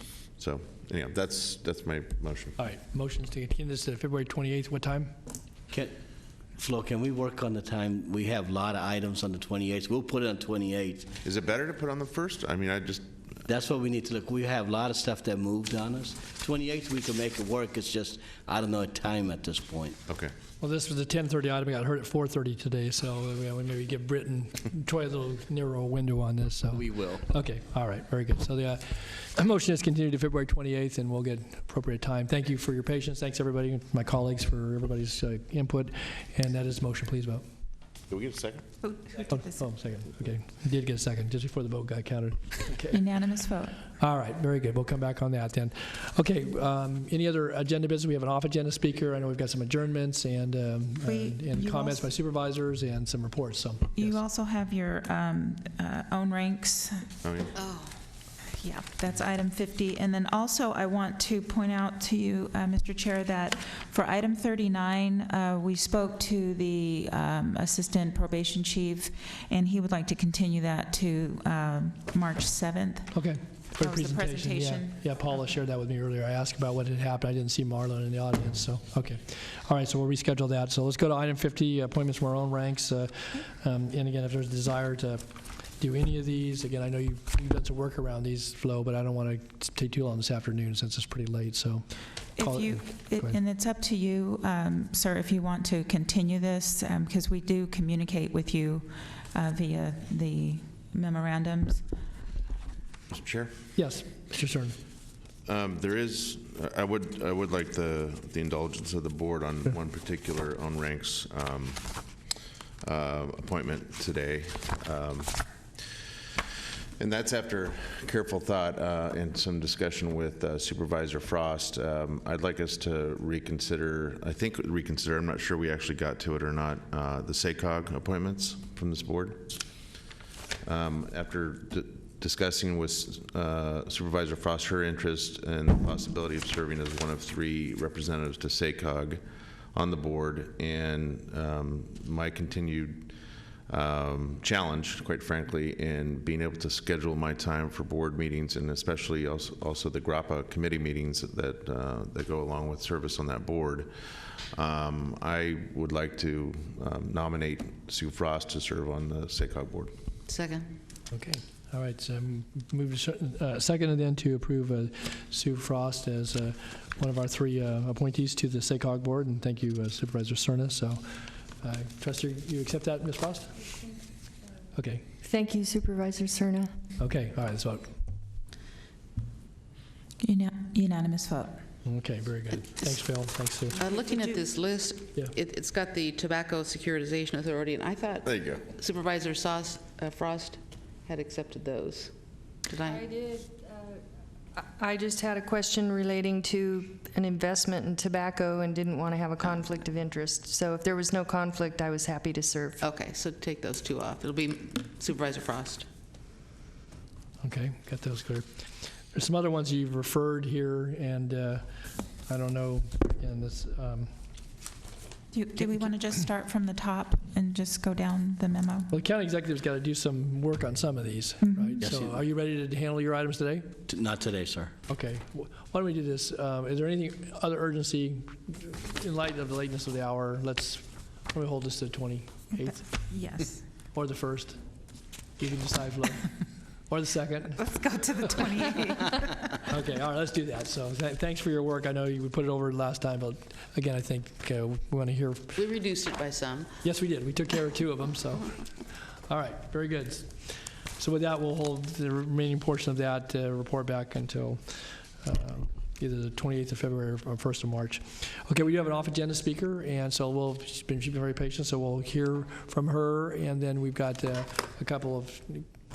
So anyhow, that's, that's my motion. All right, motions to continue this to February 28th, what time? Can, Flo, can we work on the time? We have a lot of items on the 28th. We'll put it on 28th. Is it better to put on the first? I mean, I just, That's what we need to look. We have a lot of stuff that moved on us. 28th, we can make it work. It's just, I don't know a time at this point. okay. Well, this was a 10:30 item, I got heard at 4:30 today, so uh, we maybe give Britt and Troy a little narrow window on this, so. We will. Okay, all right, very good. So the uh, motion is continued to February 28th, and we'll get appropriate time. Thank you for your patience, thanks everybody, my colleagues for everybody's uh, input, and that is motion, please vote. Did we get a second? Who- who Oh, took this? oh, second, okay, did get a second, just before the vote got counted. Unanimous vote. All right, very good. We'll come back on that then. Okay, um, any other agenda business? We have an off-agenda speaker. I know we've got some adjournments and, um, We- and and you comments also- by supervisors and some reports, so. yes. You also have your um, uh, own ranks. I mean, Yeah, that's item 50. And then also, I want to point out to you, uh, Mr. Chair, that for item 39, uh, we spoke to the um, Assistant Probation Chief, and he would like to continue that to um, March 7th. Okay. Good That was the yeah. presentation. Yeah, Paula shared that with me earlier. I asked about what had happened. I didn't see Marlon in the audience, so, okay. All right, so we'll reschedule that. So let's go to item 50, appointments from our own ranks. Uh, um, And again, if there's a desire to do any of these, again, I know you've you've done some work around these, Flo, but I don't want to take too long this afternoon since it's pretty late, so. call If it- you, it- ahead. and it's up to you, um, sir, if you want to continue this, because we do communicate with you uh, via the memorandums. Mr. Chair? Yes, Mr. Stern. Um, There is, I would, I would like the, the indulgence of the board on one particular on ranks um, uh, appointment today. Um, And that's after careful thought uh, and some discussion with uh, Supervisor Frost. Um, I'd like us to reconsider, I think reconsider, I'm not sure we actually got to it or not, uh, the SACOG appointments from this board um, after d- discussing with uh, Supervisor Frost her interest and the possibility of serving as one of three representatives to SACOG on the board, and um, my continued um, challenge, quite frankly, in being able to schedule my time for board meetings and especially also, also the GRAPPA committee meetings that, uh, that go along with service on that board. Um, I would like to um, nominate Sue Frost to serve on the SACOG board. Second. Okay, all right, so m- move to, cer- uh, second and then to approve uh, Sue Frost as uh, one of our three uh, appointees to the SACOG Board, and thank you uh, Supervisor Cerna, so, uh, Trustee, you accept that, Ms. Frost? Okay, Thank you Supervisor Cerna. okay, all right, let's vote. Una- Unanimous vote. Okay, very good. Thanks, Phil, thanks, Sue. Uh, Looking at this list, Yeah. it- it's got the Tobacco Securitization Authority, and I thought There you go. Supervisor Sauce- uh, Frost had accepted those. Did I I? did. uh, I I just had a question relating to an investment in tobacco and didn't want to have a conflict of interest. So if there was no conflict, I was happy to serve. Okay, so take those two off. It'll be Supervisor Frost. Okay, got those clear. There's some other ones you've referred here, and uh, I don't know, in this, um, Do you- do we want to just start from the top and just go down the memo? well, the county executive's got to do some work on some of these, Mm-hmm. right? Yes, he So will. are you ready to handle your items today? T- Not today, sir. Okay, wh- why don't we do this? Um, Is there anything, other urgency, in light of the lateness of the hour, let's, why don't we hold this to the 28th Yes. or the 1st? You can decide, Flo. Or the 2nd? Let's go to the 28th. Okay, all right, let's do that. So tha- thanks for your work. I know you we put it over last time, but again, I think uh, we want to hear, We reduced it by some. yes, we did. We took care of two of them, so. All right, very good. So with that, we'll hold the remaining portion of that uh, report back until um, either the 28th of February or 1st of March. Okay, we do have an off-agenda speaker, and so we'll, she's been, she's been very patient, so we'll hear from her, and then we've got uh, a couple of,